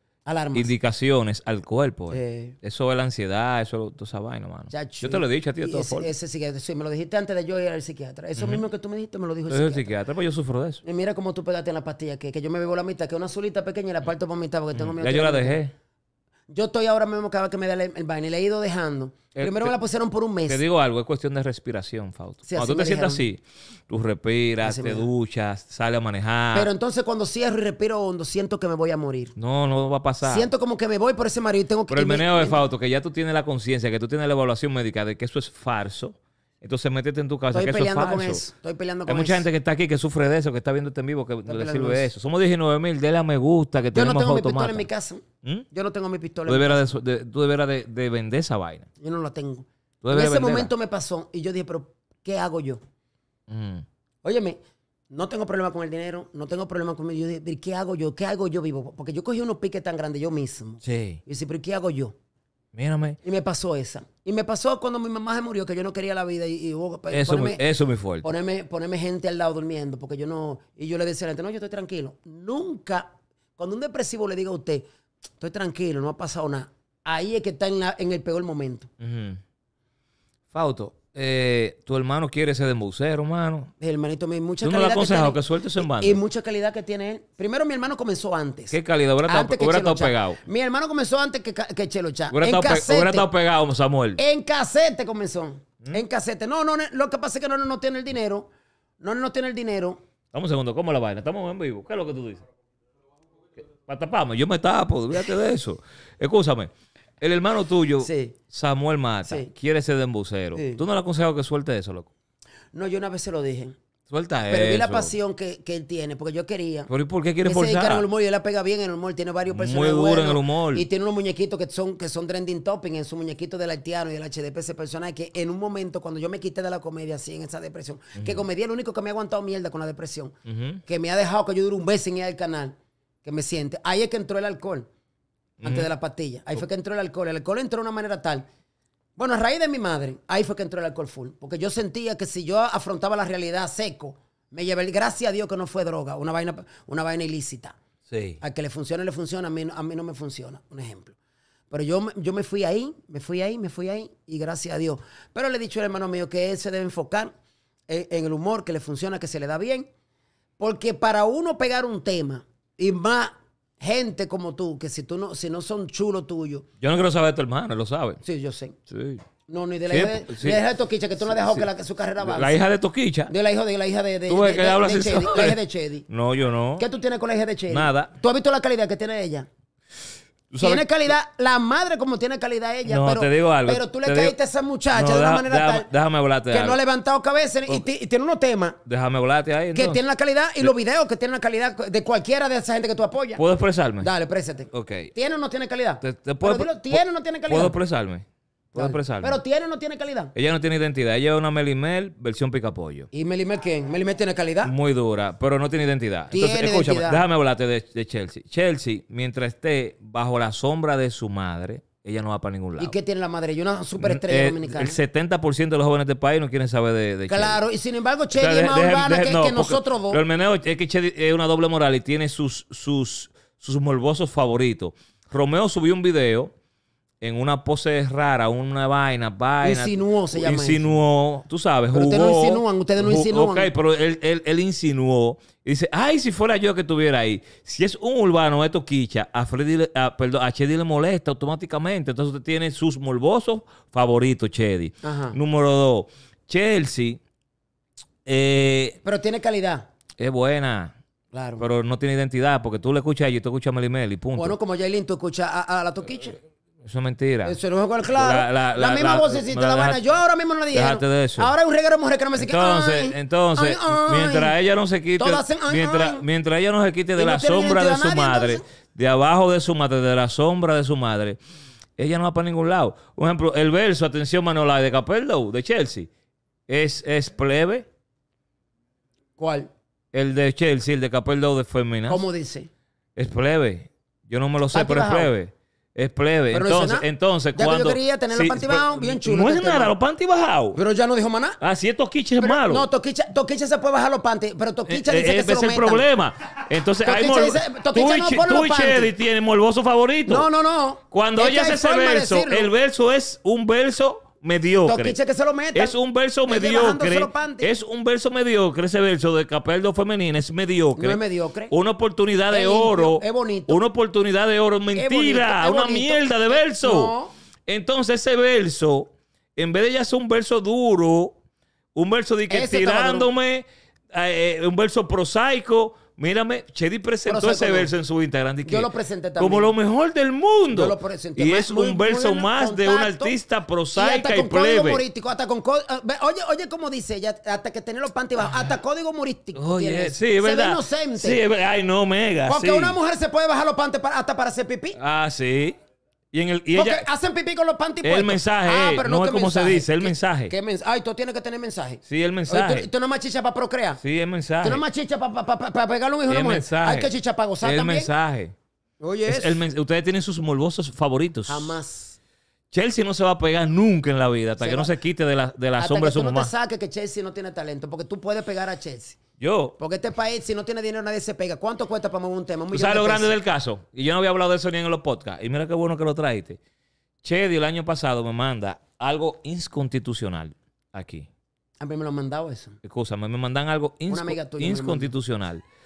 alarmas. indicaciones al cuerpo. eh. Eh. Eso es la ansiedad, eso es toda esa vaina, mano. Chacho, Yo te lo he dicho a ti de y todas ese, ese psiquiatra, sí, me lo dijiste antes de yo ir al psiquiatra. Eso mismo que tú me dijiste, me lo dijo el Yo soy el psiquiatra. psiquiatra, pues yo sufro de eso. Y mira cómo tú pegaste en la pastilla, que, que yo me bebo la mitad, que una azulita pequeña y la parto por mitad porque tengo miedo. Ya que yo la dejé. Yo estoy ahora mismo cada vez que me da el, vaina y le he ido dejando. Eh, Primero te- me la pusieron por un mes. Te digo algo, es cuestión de respiración, Fausto. Sí, Cuando tú te sientas así, tú respiras, Así te duchas, sales a manejar. Pero entonces cuando cierro y respiro hondo, siento que me voy a morir. no, no va a pasar. Siento como que me voy por ese marido y tengo que... Pero el y me- meneo de Fausto, que ya tú tienes la conciencia, que tú tienes la evaluación médica de que eso es falso, entonces métete en tu cabeza Estoy que eso es peleando falso. con eso. Estoy peleando Hay con mucha eso. gente que está aquí que sufre de eso, que está viendo este en vivo, que le peleando sirve de eso. Somos 19 mil, dele a me gusta que Yo tenemos no tengo mi pistola en mi casa. ¿Mm? Yo no tengo mi pistola Tú en mi deberas, de, de- tú deberas de, de vender esa vaina. Yo no la tengo. En ese venderla. momento me pasó y yo dije, pero ¿qué hago yo? Ujú. Óyeme, no tengo problema con el dinero, no tengo problema con. Yo dije, "¿Pero ¿qué hago yo? ¿Qué hago yo vivo? Porque yo cogí unos piques tan grandes yo mismo. Sí. Y dije, pero ¿qué hago yo? Mírame. Y me pasó esa. Y me pasó cuando mi mamá se murió, que yo no quería la vida y, y hubo que Eso, ponerme, eso muy fuerte. ponerme, ponerme gente al lado durmiendo, porque yo no... Y yo le decía a la gente, no, yo estoy tranquilo. Nunca, cuando un depresivo le diga a usted, estoy tranquilo, no ha pasado nada, ahí es que está en, la- en el peor momento. Ujú. Fausto, eh, tu hermano quiere ser embusero, hermano. El hermanito mío, mucha ¿Tú no le calidad aconsejado tiene. que suelte su banda? Y, y mucha calidad que tiene él. Primero, mi hermano comenzó antes. ¿Qué calidad? Hubiera Antes estado, que hubiera pegado. Mi hermano comenzó antes que, que Chelo Chá. Hubiera En estado, casete. hubiera estado pegado, Samuel. En casete comenzó. ¿Mm? En casete. No, no, no, lo que pasa es que no, no, no tiene el dinero. No, no, tiene el dinero. Dame un segundo, ¿cómo la vaina? Estamos en vivo. ¿Qué es lo que tú dices? Para taparme, yo me tapo, olvídate de eso. Escúchame, el hermano tuyo, Sí. Samuel Mata, Sí. quiere ser de embusero. Sí. ¿Tú no le has aconsejado que suelte eso, loco? No, yo una vez se lo dije. Suelta Pero eso. vi la pasión que, que él tiene, porque yo quería. ¿Pero y por qué quiere dedica en forzar? el humor y él la pega bien en el humor. Tiene varios Muy personajes. duro en el humor. Y tiene unos muñequitos que son, que son trending topping en su muñequito del haitiano y del HDP. Ese personaje que en un momento, cuando yo me quité de la comedia, así en esa depresión, que comedia es lo único que me ha aguantado mierda con la depresión, que me ha dejado que yo dure un mes sin ir al canal, que me siente. Ahí es que entró el alcohol, antes de la pastilla. Ahí fue que entró el alcohol. El alcohol entró de una manera tal. Bueno, a raíz de mi madre, ahí fue que entró el alcohol full. Porque yo sentía que si yo afrontaba la realidad seco, me llevé, gracias a Dios que no fue droga, una vaina, una vaina ilícita. Sí. Al que le funcione, le funciona, a mí, a mí no me funciona, un ejemplo. Pero yo, me- yo me fui ahí, me fui ahí, me fui ahí, y gracias a Dios. Pero le he dicho al hermano mío que él se debe enfocar en, en el humor, que le funciona, que se le da bien. Porque para uno pegar un tema, y más gente como tú, que si tú no, si no son chulos tuyos, Yo no quiero saber de tu hermano, lo sabe. sí, yo sé. Sí. No, ni de la Sí, hija de, sí. de la hija de Toquicha, que tú no has dejado Sí. que, la- que su carrera avance. La hija de Toquicha. De la hija de la hija de, de, Tú ves de- que de- hablas de Chedi, la hija de Chedi. No, yo no. ¿Qué tú tienes con la hija de Chedi? Nada. ¿Tú has visto la calidad que tiene ella? Tiene calidad, la madre como tiene calidad ella. No, pero, te digo algo, Pero tú le digo- caíste a esa muchacha No, de una deja- manera tal déjame hablarte de que no ha levantado cabeza y, ti- y tiene unos temas Déjame hablarte ahí. que tienen la calidad y los videos que tienen la calidad de cualquiera de esa gente que tú apoyas. ¿Puedo expresarme? Dale, présate. Ok. ¿Tiene o no tiene calidad? Te- te Pero puedo- dilo, ¿Tiene o no tiene calidad? ¿Puedo expresarme? ¿Puedo Dale. expresarme? Pero ¿tiene o no tiene calidad? Ella no tiene identidad. Ella es una Melimel versión picapollo. ¿Y Melimel quién? ¿Melimel tiene calidad? Muy dura, pero no tiene identidad. Tiene Entonces, escúchame, identidad. déjame hablarte de, de Chelsea. Chelsea, mientras esté bajo la sombra de su madre, ella no va para ningún lado. ¿Y qué tiene la madre? Y una superestrella Eh, dominicana. El 70% de los jóvenes de este país no quieren saber de, de Chelsea. Claro, y sin embargo, O sea, Chedi es más deje- urbana deje- que, no, que nosotros dos. Lo del meneo es que Chedi es una doble moral y tiene sus, sus, sus morbosos favoritos. Romeo subió un video en una pose rara, una vaina, vaina. Insinuó, se llama Insinuó, tú sabes, Pero ustedes jugó. no insinúan, ustedes no insinúan. Ok, pero él, él, él insinuó. Y dice, ay, si fuera yo que estuviera ahí. Si es un urbano de Toquicha, a Freddy, a, perdón, a Chedi le molesta automáticamente. Entonces usted tiene sus morbosos favoritos, Chedi. Ajá. Número dos, Chelsea Eh, Pero tiene calidad. es buena, Claro. pero no tiene identidad porque tú le escuchas a ella y tú escuchas a Meli Meli, punto. bueno, como Jailin, tú escuchas a, a la Toquiche. Eso es mentira. Eso no es claro. La- La, la- la- misma la- vocecita, la- la deja- vaina. Yo ahora mismo no le dije. de eso. Ahora hay un reguero de mujeres que no me que, Entonces, ay, entonces, ay, ay. mientras ella no se quite, Todas hacen, mientras, mientras ella no se quite de Y la sombra de su nadie, madre, entonces. de abajo de su madre, de la sombra de su madre, ella no va para ningún lado. Por ejemplo, el verso, atención Manola, de Capello, de Chelsea, es, es plebe. ¿Cuál? El de Chelsea, el de Capello de Féminas, ¿Cómo dice? es plebe. Yo no me lo sé, pero es plebe. Es plebe. Pero entonces, nada. entonces, Ya que yo cuando. quería tener los panty bajados, bien chulo No este es nada, tema. los panty bajados. Pero ya no dijo maná. Ah, si estos quiches es Pero- malo. No, Toquicha, Toquicha se puede bajar los panties, pero Toquicha Eh, dice eh, que se ese lo es el problema. Entonces, hay mol- dice- tú Toquicha y, no pone los morboso favorito. No, no, no. Cuando Es ella hace ese verso, el verso es un verso mediocre. Que se lo. Es un verso mediocre. Es un verso mediocre. Ese verso de Capeldo Femenina es mediocre. No es mediocre. Una oportunidad de Es oro. es bonito. Una oportunidad de oro. Mentira. bonito, es una bonito. mierda de verso. No. Entonces, ese verso, en vez de ya ser un verso duro, un verso de que Ese tirándome, eh, eh, un verso prosaico. Mírame, Chedi presentó ese verso en su Instagram. que Yo lo presenté también. Como lo mejor del mundo. Yo lo presenté y más- es un muy verso más de un contacto. artista hasta prosaica y, con código plebe. humorístico, hasta con ah, oye, oye cómo dice ella, hasta que tiene los panties bajos, hasta código humorístico. Oye, tiene. sí, es Se verdad. ve inocente. Sí. Ay, no, mega. Porque sí. una mujer se puede bajar los panties hasta para hacer pipí. Ah, sí. Y, en el, y Porque ella. hacen pipí con los panties El puestos. mensaje, Ah, eh, pero no es ¿qué como se dice, el ¿Qué- mensaje. ¿Qué mens- Ay, tú tienes que tener mensaje. Sí, el mensaje. ¿tú, tú no más chicha para procrear. Sí, el mensaje. Tú no más chicha para pegarle un hijo a una el mujer. mensaje. Hay que chicha para gozar el también. mensaje. Oye, Es el Ustedes tienen sus morbosos favoritos. Jamás. Chelsea no se va a pegar nunca en la vida hasta Se que va- no se quite de la, de la Hasta sombra que de su tú no mamá. te saques que Chelsea no tiene talento. Porque tú puedes pegar a Chelsea. Yo, Porque este país, si no tiene dinero, nadie se pega. ¿Cuánto cuesta para mover un tema? Un ¿Tú sabes lo grande del caso? Y yo no había hablado de eso ni en los podcasts. Y mira qué bueno que lo traíste. Chedi el año pasado me manda algo inconstitucional aquí. A mí me lo han mandado eso. Escúchame, me mandan algo inconstitucional.